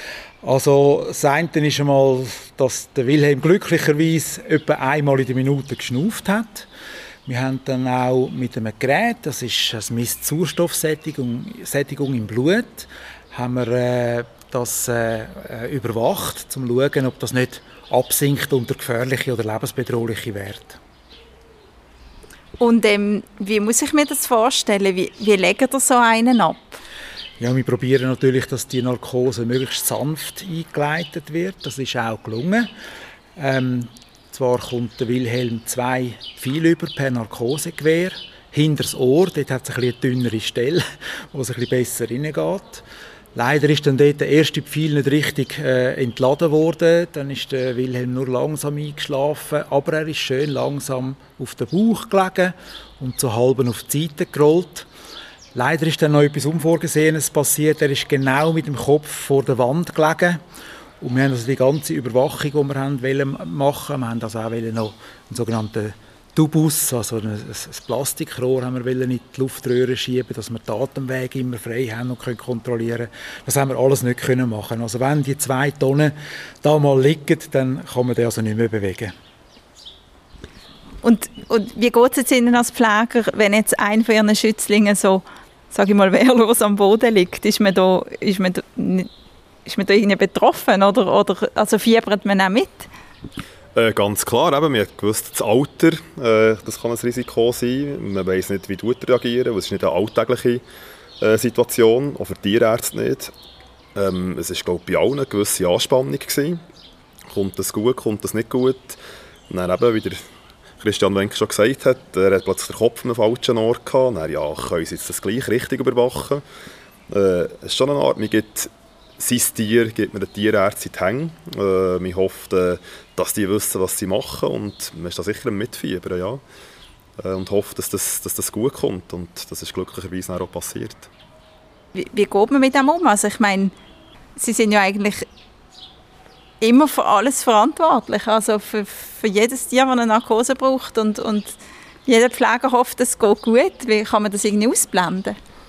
Also das eine ist einmal, dass der Wilhelm glücklicherweise etwa einmal in der Minute geschnauft hat. Wir haben dann auch mit einem Gerät, das ist das misst Sauerstoffsättigung Sättigung im Blut, haben wir äh, das äh, äh, überwacht, um zu schauen, ob das nicht absinkt unter gefährliche oder lebensbedrohliche Werte. Und ähm, wie muss ich mir das vorstellen? Wie, wie legt ihr so einen ab? Ja, wir probieren natürlich, dass die Narkose möglichst sanft eingeleitet wird. Das ist auch gelungen. Ähm, zwar kommt der Wilhelm zwei viel über per Narkosegewehr hinter das Ohr. Dort hat es ein eine dünnere Stelle, wo es ein besser reingeht. Leider ist dann dort der erste Pfeil nicht richtig äh, entladen worden. Dann ist der Wilhelm nur langsam eingeschlafen, aber er ist schön langsam auf den Bauch gelegen und so halb auf die Seite gerollt. Leider ist dann noch etwas Unvorgesehenes passiert. Er ist genau mit dem Kopf vor der Wand gelegen. Und wir haben also die ganze Überwachung, die wir haben machen, wir haben also auch noch einen sogenannten Tubus, also ein, ein Plastikrohr, haben wir in die Luftröhre schieben, dass wir die Atemwege immer frei haben und können kontrollieren. Das haben wir alles nicht können machen. Also wenn die zwei Tonnen da mal liegen, dann kann man die also nicht mehr bewegen. Und, und wie geht es jetzt Ihnen als Pfleger, wenn jetzt ein von Ihren Schützlingen so, sage ich mal, wehrlos am Boden liegt? Ist man da, ist man da, ist man da irgendwie betroffen oder, oder also fiebert man auch mit? Äh, ganz klar, eben, man hat gewusst, das Alter, äh, das kann ein Risiko sein. Man weiß nicht, wie du reagieren, weil es ist nicht eine alltägliche äh, Situation, auch für Tierärzte nicht. Ähm, es war, glaube ich, bei allen eine gewisse Anspannung. Gewesen. Kommt das gut, kommt das nicht gut? Dann eben, wie der Christian Wenk schon gesagt hat, er hat plötzlich den Kopf an falschen Ort gehabt. Dann, ja, können sie jetzt das gleich richtig überwachen? Äh, es ist schon eine Art, man gibt sein Tier gibt mir den Tierärzte in die Hänge. Äh, man hofft, äh, dass die wissen, was sie machen und man ist da sicher im Mitfiebern, ja. äh, und hoffe, dass das, dass das gut kommt. Und das ist glücklicherweise auch passiert. Wie, wie geht man mit dem um? Also ich meine, Sie sind ja eigentlich immer für alles verantwortlich. Also für, für jedes Tier, das eine Narkose braucht. Und, und jeder Pfleger hofft, es geht gut. Wie kann man das irgendwie ausblenden?